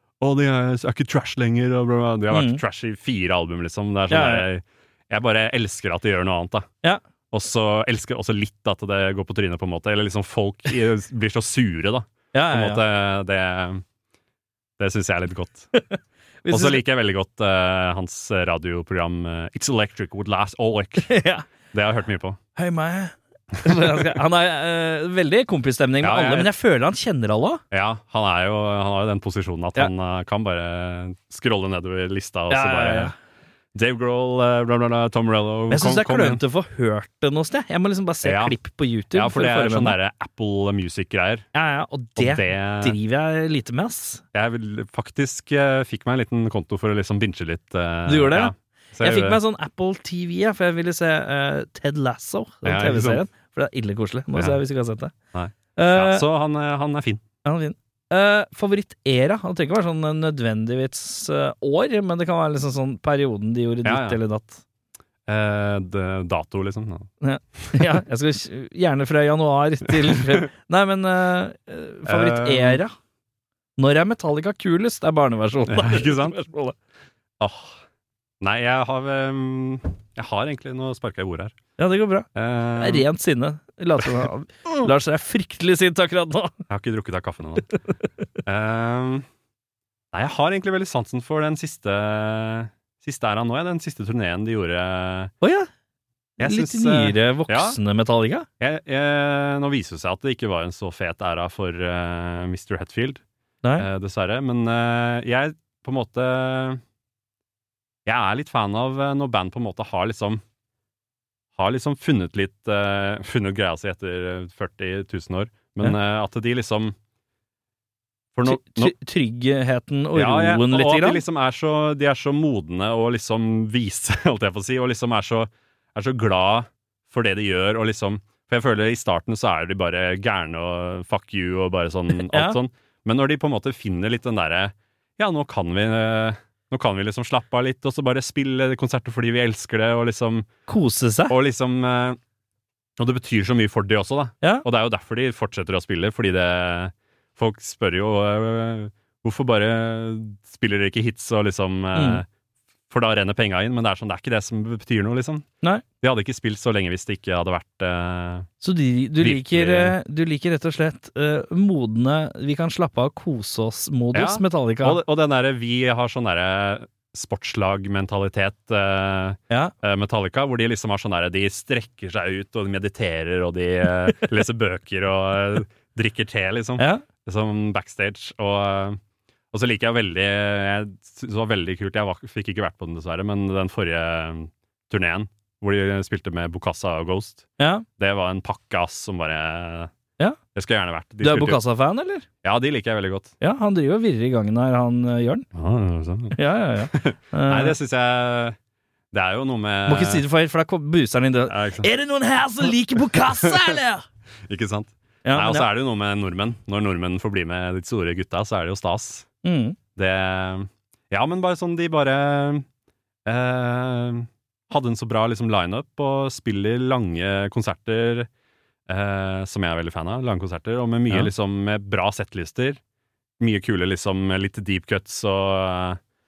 Å, de er, er ikke trash lenger, og bla, bla. De har vært Mm. trash i fire album, liksom. Det er sånn Ja, ja. derre- Jeg bare elsker at de gjør noe annet, da. Ja. Og så elsker jeg også litt at det går på trynet, på en måte. Eller liksom folk i- blir så sure, da. Ja, På en ja, ja. måte, det det syns jeg er litt godt. Hvis Og så du- liker jeg veldig godt eh, hans radioprogram eh, It's Electric with Lars Ulrik. ja. Det har jeg hørt mye på. Hei, meg. Han er eh, veldig kompisstemning med Ja, jeg- alle, men jeg føler han kjenner alle. Ja, han, er jo, han har jo den posisjonen at Ja. han eh, kan bare scrolle nedover lista og Ja, så ja, bare ja. Dave Grohl, eh, bla, bla, bla, Tom Morello Men jeg syns kom- det er kom igjen. klønete å få hørt det noe sted. Jeg må liksom bare se Ja. klipp på YouTube. Ja, for det å få er sånn med meg. derre Apple Music-greier. ja, ja, og Og det, det, driver jeg lite med, ass. Jeg vil, faktisk eh, fikk meg en liten konto for å liksom binche litt. eh, Du gjorde det? Ja. Så Jeg fikk gjorde- meg en sånn Apple TV, ja, for jeg ville se eh, Ted Lasso, den Ja, ikke TV-serien. For det er ille koselig. Må Ja. se hvis du ikke har sett det. Nei. Eh, ja, Så han, eh, han er fin. ja, fin. Eh, favorittera? Det trenger ikke være sånn eh, nødvendigvis eh, år, men det kan være liksom sånn perioden de gjorde ditt Ja, ja. eller datt. Eh, d- dato, liksom. Ja. Ja, jeg skal kj- gjerne fra januar til Nei, men eh, favorittera? Når er Metallica kulest? Det er barneversjonen. Ja, ikke sant? Spørsmålet. Åh. Nei, jeg har ehm, Jeg har egentlig Nå sparka jeg i bordet her. Ja, det går bra. Ehm, Det er Rent sinne. Later som han- Lars er fryktelig sint akkurat nå. jeg har ikke drukket av kaffen ennå. Ehm, nei, jeg har egentlig veldig sansen for den siste Siste æra nå, ja. Den siste turneen de gjorde. Å ja. Jeg Litt syns, eh, nyere, voksne Metallica. Jeg, jeg, nå viser det seg at det ikke var en så fet æra for eh, Mr. Hetfield. Nei. eh, dessverre. Men eh, jeg på en måte Jeg er litt fan av eh, når band på en måte har liksom Har liksom funnet litt eh, Funnet greia si etter eh, 40 000 år, men eh, at de liksom For nå, Try- nå try- Tryggheten og ja, ja, roen og litt. at de Grann. liksom er så, de er så modne og liksom vise, holdt jeg på å si, og liksom er så, er så glad for det de gjør, og liksom For jeg føler i starten så er de bare gærne og fuck you og bare sånn alt Ja. sånn. Men når de på en måte finner litt den derre Ja, nå kan vi eh, nå kan vi liksom slappe av litt, og så bare spille konserter fordi vi elsker det, og liksom Kose seg. Og liksom eh, Og det betyr så mye for de også, da. Ja. Og det er jo derfor de fortsetter å spille, fordi det Folk spør jo øh, hvorfor bare spiller dere ikke hits og liksom øh, Mm. For da renner penga inn, men det er sånn, det er ikke det som betyr noe, liksom. Nei. De hadde ikke spilt så lenge hvis det ikke hadde vært øh, Så de, du, Virkelig. liker, eh, du liker rett og slett eh, modne 'vi kan slappe av og kose oss'-modus, Ja. Metallica. og, og den derre vi har sånn derre sportslagmentalitet, øh, Ja. øh, Metallica, hvor de liksom har sånn derre De strekker seg ut, og de mediterer, og de øh, leser bøker og øh, drikker te, liksom. ja. som backstage. Og, og så liker jeg veldig Jeg synes det var veldig kult. Jeg var, fikk ikke vært på den, dessverre, men den forrige um, turneen hvor de spilte med Bokassa og Ghost, ja. det var en pakke ass som bare Ja. Det skulle jeg gjerne vært. De Du er spilte jo- Bokassa-fan, eller? Ja, de liker jeg veldig godt. Ja, han driver og virrer i gangen her, han eh, Jørn. Ja, ja, ja. Nei, det Eh, syns jeg Det er jo noe med Må ikke si det feil, for da kom- buser han inn døren. Ja, ikke sant? Er det noen her som liker Bokassa, eller? Ikke sant? Ja, Nei, og så men er det jo noe med nordmenn. Når nordmenn får bli med de store gutta, så er det jo stas. ja. Mm. Det Ja, men bare sånn de bare eh, hadde en så bra liksom lineup og spiller lange konserter, eh, som jeg er veldig fan av, lange konserter, og med mye Ja. liksom med bra settlister. Mye kule liksom litt deep cuts og